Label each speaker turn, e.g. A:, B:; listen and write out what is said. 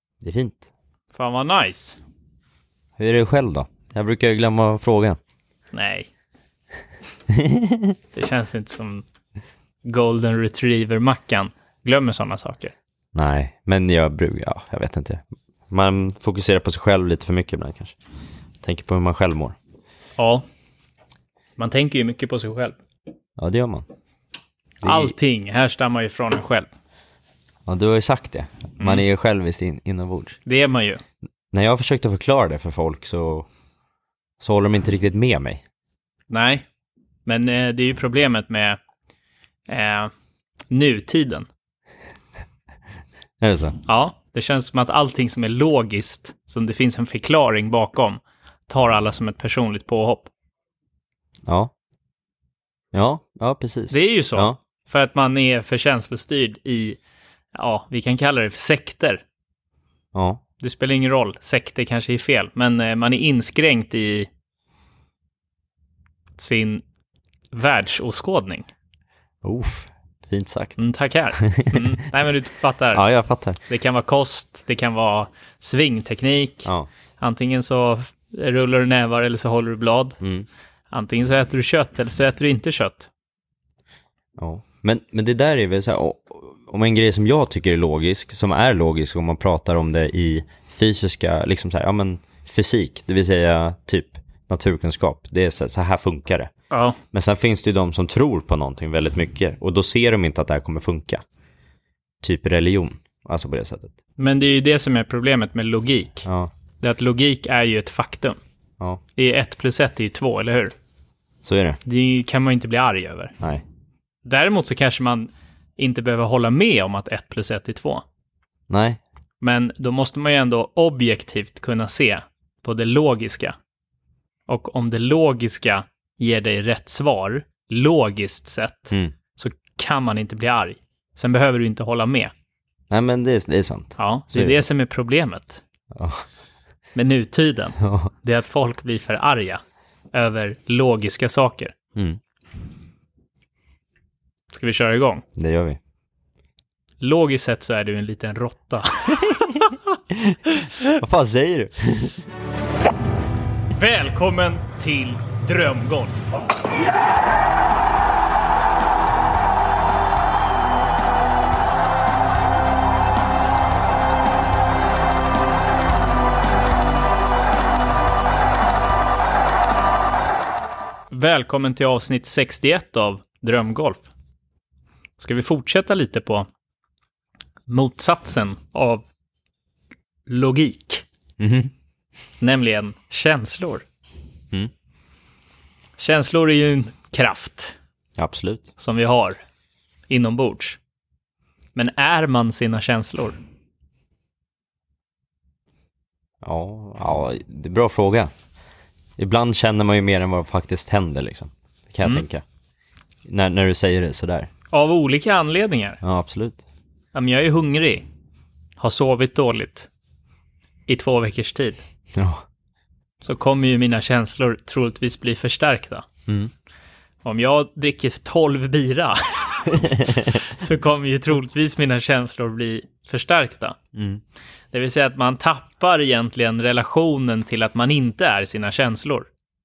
A: Det är fint.
B: Fan vad nice.
A: Hur är det själv då? Jag brukar ju glömma att fråga.
B: Nej. det känns inte som Golden Retriever-mackan. Glömmer sådana saker.
A: Nej, men jag brukar, ja, jag vet inte. Man fokuserar på sig själv lite för mycket ibland kanske. Tänker på hur man själv mår.
B: Ja. Man tänker ju mycket på sig själv.
A: Ja, det gör man. Det
B: Allting härstammar ju från en själv.
A: Ja, du har ju sagt det. Man
B: Mm.
A: är ju självisk in, inombords.
B: Det är man ju.
A: När jag har försökt att förklara det för folk så, så håller de inte riktigt med mig.
B: Nej. Men eh, det är ju problemet med eh, nutiden.
A: Är det så?
B: Ja, det känns som att allting som är logiskt, som det finns en förklaring bakom, tar alla som ett personligt påhopp.
A: Ja. Ja, ja precis.
B: Det är ju så.
A: Ja,
B: För att man är för känslostyrd i, ja, vi kan kalla det för sekter.
A: ja.
B: Det spelar ingen roll, sekter kanske är fel, men eh, man är inskränkt i sin världsåskådning.
A: Uff, fint sagt.
B: Mm, tackar. Mm. Nej, men du fattar.
A: Ja, jag fattar.
B: Det kan vara kost, det kan vara svingteknik.
A: Ja.
B: Antingen så rullar du nävar eller så håller du blad.
A: Mm.
B: Antingen så äter du kött eller så äter du inte kött.
A: Ja, men, men det där är väl så här, om en grej som jag tycker är logisk, som är logisk om man pratar om det i fysiska, liksom så här, ja men fysik, det vill säga typ naturkunskap, det är så här, så här funkar det.
B: Ja,
A: Men sen finns det ju de som tror på någonting väldigt mycket och då ser de inte att det här kommer funka. Typ religion, alltså på det sättet.
B: men det är ju det som är problemet med logik.
A: Ja,
B: Det är att logik är ju ett faktum.
A: ja,
B: Det är ett plus ett är ju två, eller hur?
A: så är det.
B: Det kan man ju inte bli arg över.
A: Nej,
B: Däremot så kanske man inte behöver hålla med om att ett plus ett är två.
A: nej,
B: Men då måste man ju ändå objektivt kunna se på det logiska. Och om det logiska ger dig rätt svar, logiskt sett,
A: mm.
B: så kan man inte bli arg. Sen behöver du inte hålla med.
A: nej men det är, det är sant.
B: Ja, det är
A: är det
B: som är problemet
A: Ja.
B: med nutiden.
A: Ja.
B: Det är att folk blir för arga över logiska saker.
A: Mm.
B: Ska vi köra igång?
A: Det gör vi.
B: Logiskt sett så är du en liten råtta.
A: Vad fan säger du?
B: Välkommen till Drömgolf! Välkommen till avsnitt 61 av Drömgolf. Ska vi fortsätta lite på motsatsen av logik?
A: Mhm.
B: Nämligen känslor.
A: Mm.
B: Känslor är ju en kraft
A: Absolut.
B: som vi har inombords. Men är man sina känslor?
A: Ja, ja, det är en bra fråga. Ibland känner man ju mer än vad faktiskt händer liksom. Det kan jag
B: Mm.
A: tänka. När, när du säger det sådär.
B: Av olika anledningar.
A: Ja, absolut.
B: Ja, men jag är hungrig, har sovit dåligt i två veckors tid.
A: Ja.
B: Så kommer ju mina känslor troligtvis bli förstärkta.
A: Mm.
B: Om jag dricker 12 bira så kommer ju troligtvis mina känslor bli förstärkta.
A: Mm.
B: Det vill säga att man tappar egentligen relationen till att man inte är sina känslor.